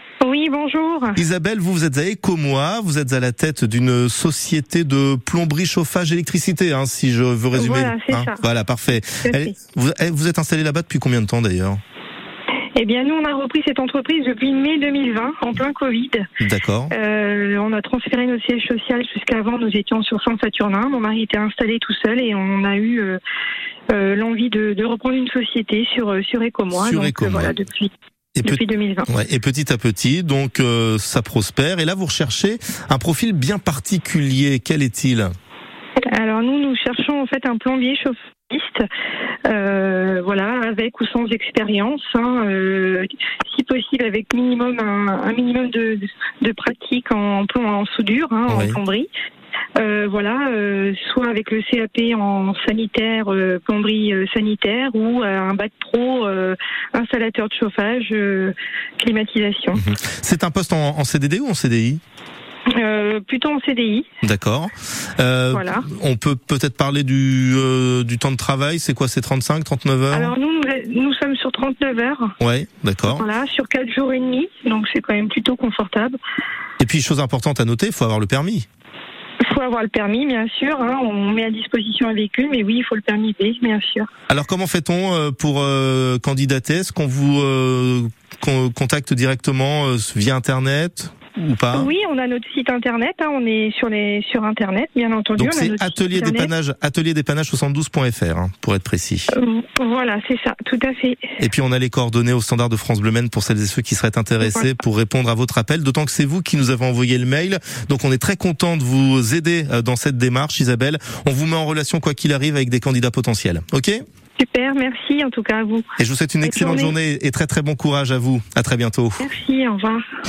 Oui, bonjour. Isabelle, vous, vous êtes à Ecomoa, vous êtes à la tête d'une société de plomberie, chauffage, électricité, hein, si je veux résumer. Voilà, c'est hein. ça. Voilà, parfait. C'est Elle- ça. vous, elle- vous êtes installée là-bas depuis combien de temps d'ailleurs Eh bien, nous, on a repris cette entreprise depuis mai 2020, en plein Covid. D'accord. Euh, on a transféré notre siège social jusqu'avant, nous étions sur Saint-Saturnin. Mon mari était installé tout seul et on a eu euh, euh, l'envie de, de reprendre une société sur, euh, sur Ecomois. Sur Donc, euh, Ecomois. voilà, depuis, Et, pe- depuis 2020. ouais, et petit à petit, donc euh, ça prospère. Et là, vous recherchez un profil bien particulier. Quel est-il Alors, nous, nous cherchons en fait un plombier chauffiste, euh, voilà, avec ou sans expérience, hein, euh, si possible avec minimum un, un minimum de, de pratique en, plom- en soudure, hein, Oui. en plomberie. Euh, voilà, euh, soit avec le CAP en sanitaire, euh, plomberie euh, sanitaire, ou euh, un bac pro, euh, installateur de chauffage, euh, climatisation. C'est un poste en, en CDD ou en CDI Euh, plutôt en CDI, D'accord. Mm. Euh, voilà. On peut peut-être parler du, euh, du temps de travail. C'est quoi C'est 35, 39 heures Alors nous, nous, nous sommes sur 39 heures. Ouais, d'accord. Voilà, sur 4 jours et demi, donc c'est quand même plutôt confortable. Et puis, chose importante à noter, il faut avoir le permis. Il faut avoir le permis, bien sûr, hein, on met à disposition un véhicule, mais oui, il faut le permis B, bien sûr. Alors, comment fait-on euh, pour euh, candidater Est-ce qu'on vous euh, con- contacte directement euh, via Internet ou pas Oui, on a notre site internet, hein, on est sur, les, sur internet, bien entendu. Donc on a c'est notre site atelier internet. dépannage atelier dépannage 72.fr hein, pour être précis. Euh, Voilà, c'est ça, tout à fait. Et puis on a les coordonnées au standard de France Bleu Maine pour celles et ceux qui seraient intéressés pour répondre à votre appel. D'autant que c'est vous qui nous avez envoyé le mail. Donc on est très content de vous aider euh, dans cette démarche, Isabelle. On vous met en relation quoi qu'il arrive avec des candidats potentiels. Ok Et Super, merci en tout cas à vous. je vous souhaite une Bonne excellente journée. journée et très très bon courage à vous. À très bientôt. Merci, au revoir.